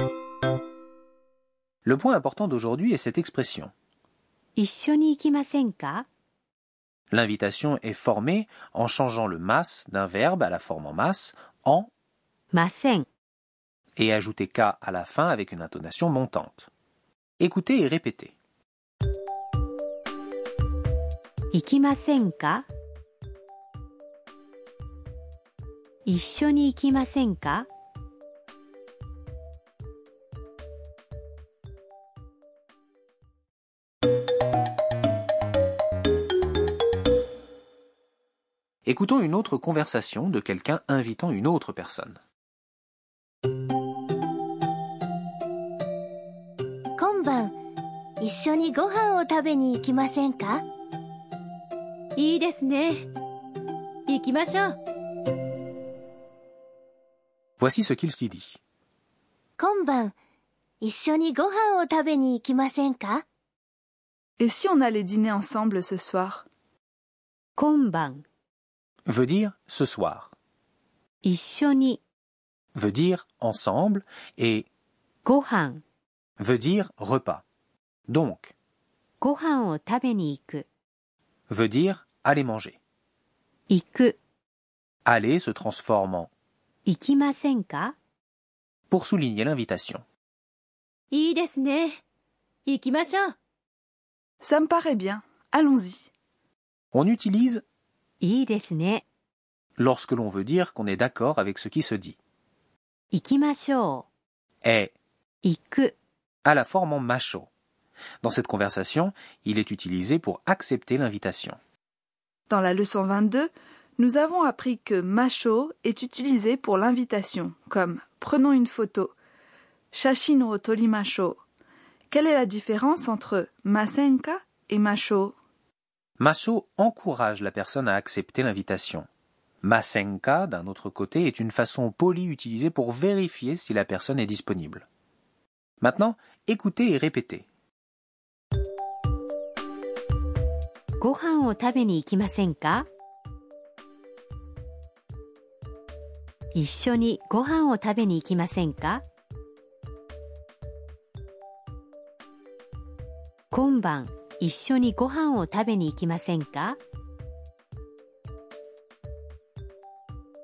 Le point important d'aujourd'hui est cette expression. 一緒に行きませんか L'invitation est formée en changeant le mas d'un verbe à la forme en masse en ません et ajoutez K à la fin avec une intonation montante. Écoutez et répétez. 行きませんか一緒に行きませんか Écoutons une autre conversation de quelqu'un invitant une autre personne. 今晩一緒にご飯を食べに行きませんかいいですね行きましょう Voici ce qu'il s'y dit. 今晩一緒にご飯を食べに行きませんか Et si on allait dîner ensemble ce soir 今晩 veut dire ce soir. 一緒に veut dire ensemble et ご飯 veut dire repas. Donc ご飯を食べに行く veut dire aller manger. 行く Aller se transforme en 行きませんか pour souligner l'invitation. いいですね行きましょう Ça me paraît bien. Allons-y. On utilise いいですね lorsque l'on veut dire qu'on est d'accord avec ce qui se dit. 行きましょ Est う行く à la forme en macho. Dans cette conversation, il est utilisé pour accepter l'invitation. Dans la leçon 22, nous avons appris que macho est utilisé pour l'invitation, comme prenons une photo. Shashin o torimasho. Quelle est la différence entre masenka et macho Macho encourage la personne à accepter l'invitation. Masenka, d'un autre côté, est une façon polie utilisée pour vérifier si la personne est disponible. Maintenant, écoutez et répétez. ご飯を食べに行きませんか一緒にご飯を食べに行きませんか今晩一緒にご飯を食べに行きませんか